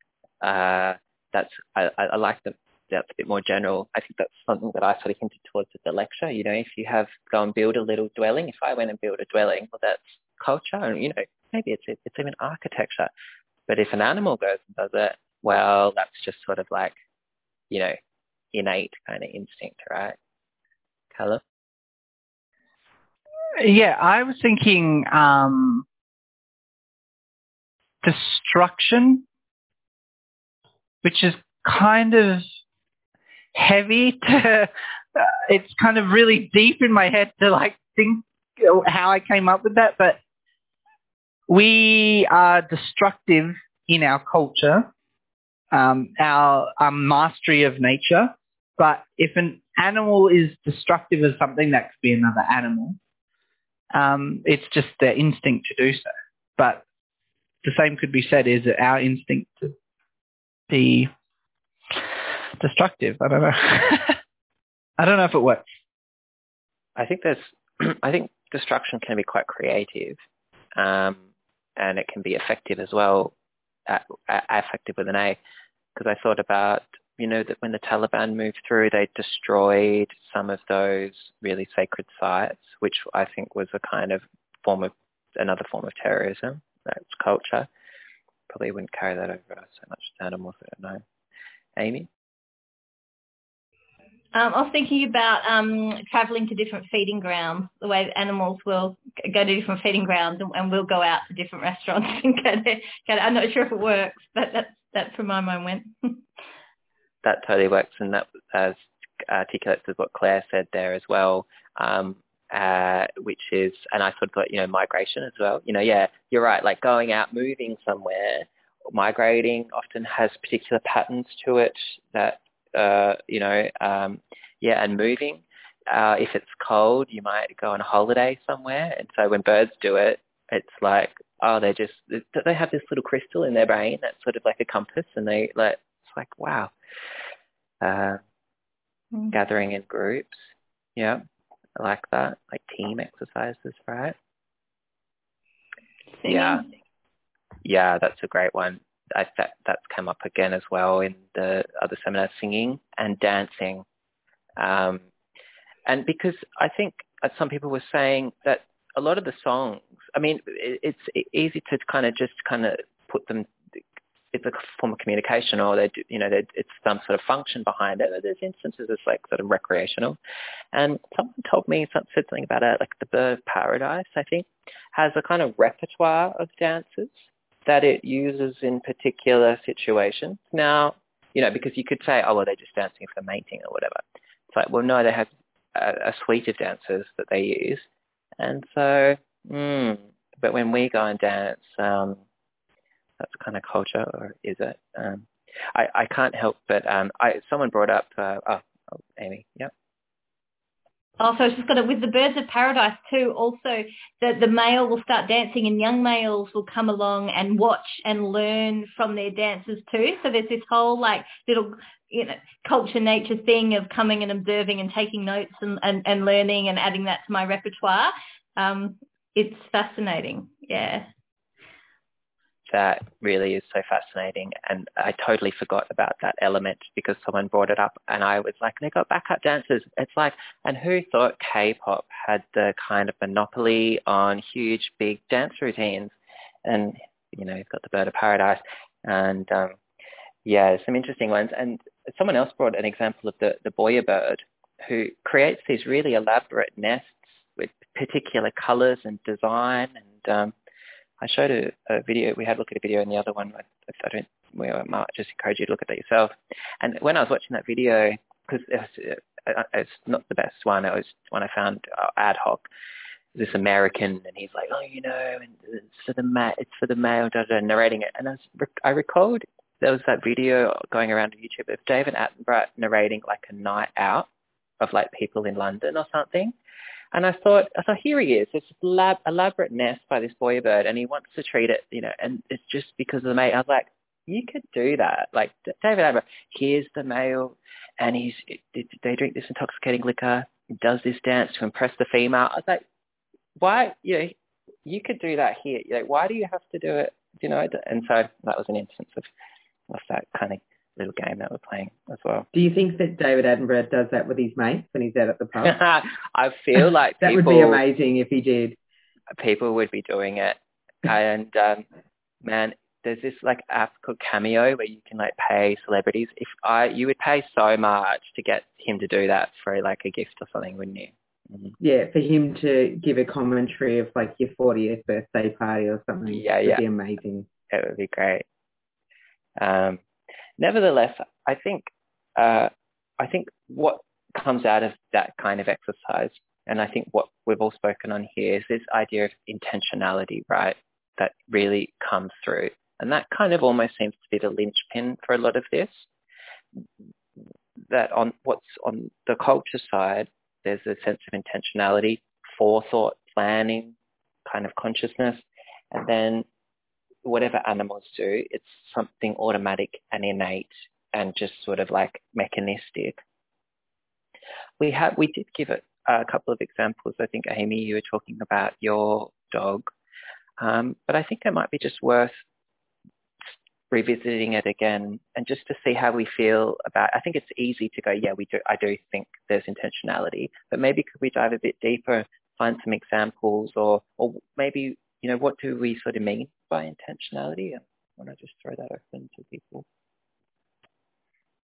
uh, that's I, I like that that's a bit more general. I think that's something that I sort of hinted towards at the lecture. You know, if you have go and build a little dwelling, if I went and built a dwelling, well, that's culture, and you know, maybe it's it's even architecture. But if an animal goes and does it, well, that's just sort of like, you know, innate kind of instinct, right? Callum? Yeah, I was thinking um, destruction, which is kind of heavy to, uh, it's kind of really deep in my head to like think how I came up with that, but we are destructive in our culture, um, our, our mastery of nature, but if an animal is destructive of something, that could be another animal. Um, it's just their instinct to do so. But the same could be said is that our instinct to be destructive. I don't know. I don't know if it works. I think there's, I think destruction can be quite creative, um, and it can be effective as well, uh, effective with an A, because I thought about, you know, that when the Taliban moved through, they destroyed some of those really sacred sites, which I think was a kind of form of another form of terrorism. That's culture. Probably wouldn't carry that over so much to animals. I don't know. Amy? Um, I was thinking about um, traveling to different feeding grounds, the way animals will go to different feeding grounds and, and we'll go out to different restaurants and go to, go to, I'm not sure if it works, but that's, that's where my mind went. that totally works and that as articulates with what Claire said there as well, um, uh, which is, and I sort of thought, you know, migration as well. You know, yeah, you're right, like going out, moving somewhere, migrating often has particular patterns to it that uh, you know, um, yeah, and moving. Uh, if it's cold, you might go on a holiday somewhere. And so when birds do it, it's like, oh, they just, they have this little crystal in their brain that's sort of like a compass and they like, it's like, wow. Uh, mm. Gathering in groups. Yeah. I like that. Like team exercises, right? Singing. Yeah. Yeah, that's a great one. I, that that's come up again as well in the other seminar, singing and dancing. Um, and because I think some people were saying that a lot of the songs, I mean, it, it's easy to kind of just kind of put them, it's a form of communication or they, do, you know, it's some sort of function behind it. There's instances it's like sort of recreational. And someone told me, said something about it, like the Bird of Paradise, I think, has a kind of repertoire of dances that it uses in particular situations. Now, you know, because you could say, oh, well, they're just dancing for mating or whatever. It's like, well, no, they have a, a suite of dances that they use. And so, mm, but when we go and dance, um, that's kind of culture, or is it? Um, I, I can't help but um, I, someone brought up, uh, oh, oh, Amy, yep. Also, it's just got it with the birds of paradise too. Also, the the male will start dancing, and young males will come along and watch and learn from their dances too. So there's this whole like little you know culture nature thing of coming and observing and taking notes and and, and learning and adding that to my repertoire. Um, it's fascinating. Yeah that really is so fascinating. And I totally forgot about that element because someone brought it up and I was like, they got backup dancers. It's like, and who thought K-pop had the kind of monopoly on huge, big dance routines? And, you know, you've got the Bird of Paradise and, um, yeah, some interesting ones. And someone else brought an example of the, the bower bird who creates these really elaborate nests with particular colors and design and um, I showed a, a video. We had a look at a video in the other one. I, I don't. We might just encourage you to look at that yourself. And when I was watching that video, because it's, uh, it's not the best one. It was one I found uh, ad hoc. This American, and he's like, oh, you know, and it's for the ma- it's for the male, da, da, narrating it. And I, was, I recalled there was that video going around on YouTube of David Attenborough narrating like a night out of like people in London or something. And I thought, I thought, here he is, this lab, elaborate nest by this bower bird, and he wants to treat it, you know, and it's just because of the mate. I was like, you could do that. Like David Attenborough, here's the male, and he's they drink this intoxicating liquor, does this dance to impress the female. I was like, why? You know, you could do that here. Like, why do you have to do it? You know, and so that was an instance of, of that kind of little game that we're playing as well. Do you think that David Attenborough does that with his mates when he's out at the pub? I feel like that people, would be amazing if he did. People would be doing it, and um, man, there's this like app called Cameo where you can like pay celebrities. If I, you would pay so much to get him to do that for like a gift or something, wouldn't you? Mm-hmm. Yeah, for him to give a commentary of like your 40th birthday party or something. Yeah, yeah. Would be amazing. It would be great. Um, nevertheless, I think uh, I think what comes out of that kind of exercise, and I think what we've all spoken on here is this idea of intentionality, right? That really comes through, and that kind of almost seems to be the linchpin for a lot of this. That on what's on the culture side, there's a sense of intentionality, forethought, planning, kind of consciousness, and then whatever animals do, it's something automatic and innate and just sort of like mechanistic. We have we did give it a couple of examples. I think Amy, you were talking about your dog, um, but I think it might be just worth revisiting it again and just to see how we feel about. I think it's easy to go, yeah, we do. I do think there's intentionality, but maybe could we dive a bit deeper, find some examples, or or maybe you know what do we sort of mean by intentionality? I want to just throw that open to people.